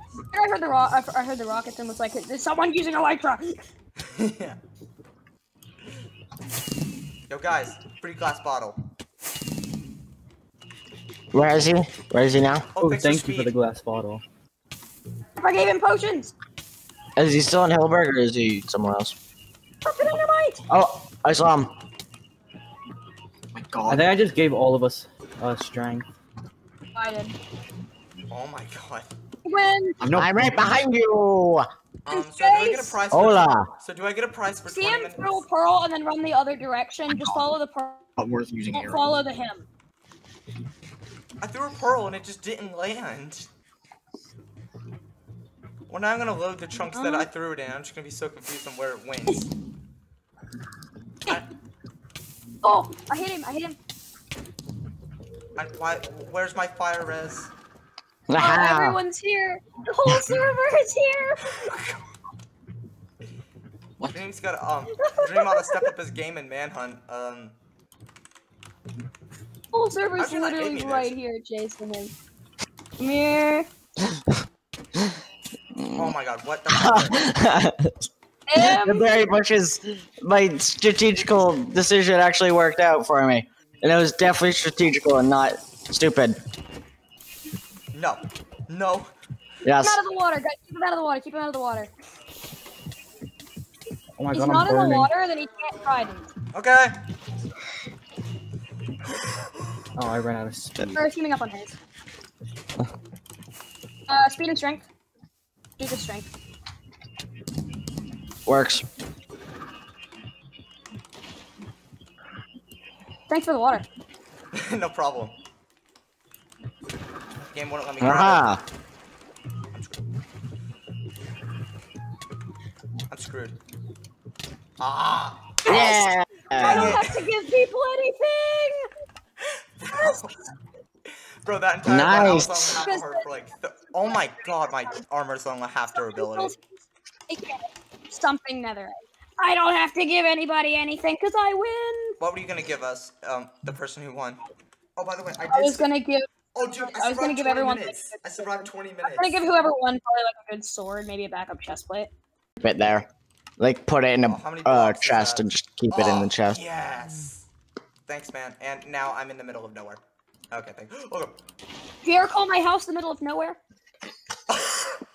I heard the rock. I heard the rockets and was like, "Is someone using Elytra?" have- yeah. Yo, guys, free glass bottle. Where is he? Where is he now? Oh, Oh, thank you for the glass bottle. I gave him potions. Is he still in Hillberg or is he somewhere else? Up to dynamite. Oh, I saw him. My I think I just gave all of us uh, strength. I did. Oh my god. When I'm no I'm right behind you. Um, so do I get a prize? For, Hola. so do I get a prize for see him throw a pearl and then run the other direction, just follow the pearl. not worth using Don't follow the him. I threw a pearl and it just didn't land. Well, now I'm gonna load the chunks that Uh. I threw it in. I'm just gonna be so confused on where it went. I, Oh, I hit him. I hit him. I, why, where's my fire res? Oh, everyone's here. The whole server is here. Dream's gotta um, Dream ought to step up his game in Manhunt. Um, The whole server How'd is you not hit literally me there? right here chasing him. Come here. oh my god, what the fuck? the Him. berry bushes, my strategical decision actually worked out for me. And it was definitely strategical and not stupid. No, no. Yes. Keep him out of the water, guys. Keep him out of the water. Keep him out of the water. Oh my He's god, not I'm in the water, then he can't trident. Okay. Oh, I ran out of speed. Or teaming up on his. Uh, speed and strength. Do the strength. Works. Thanks for the water. no problem. Game wouldn't let me grab Aha! it. I'm screwed. Ah! Yeah! I don't have to give people anything. Bro, that entire run, I was on half heart for like. Oh my god, my armor's only half durability. Something netherite. I don't have to give anybody anything because I win. What were you gonna give us? Um, the person who won. Oh, by the way, I did. I was s- gonna give. Oh, dude, I, I was gonna give everyone- Minutes. I survived 20 minutes. I'm gonna give whoever won probably like a good sword, maybe a backup chest plate. Bit there. Like, put it in a Oh, uh, chest and just keep it in Oh, the chest. Yes. Thanks, man. And now I'm in the middle of nowhere. Okay, thanks. Okay. Do you ever call my house the middle of nowhere?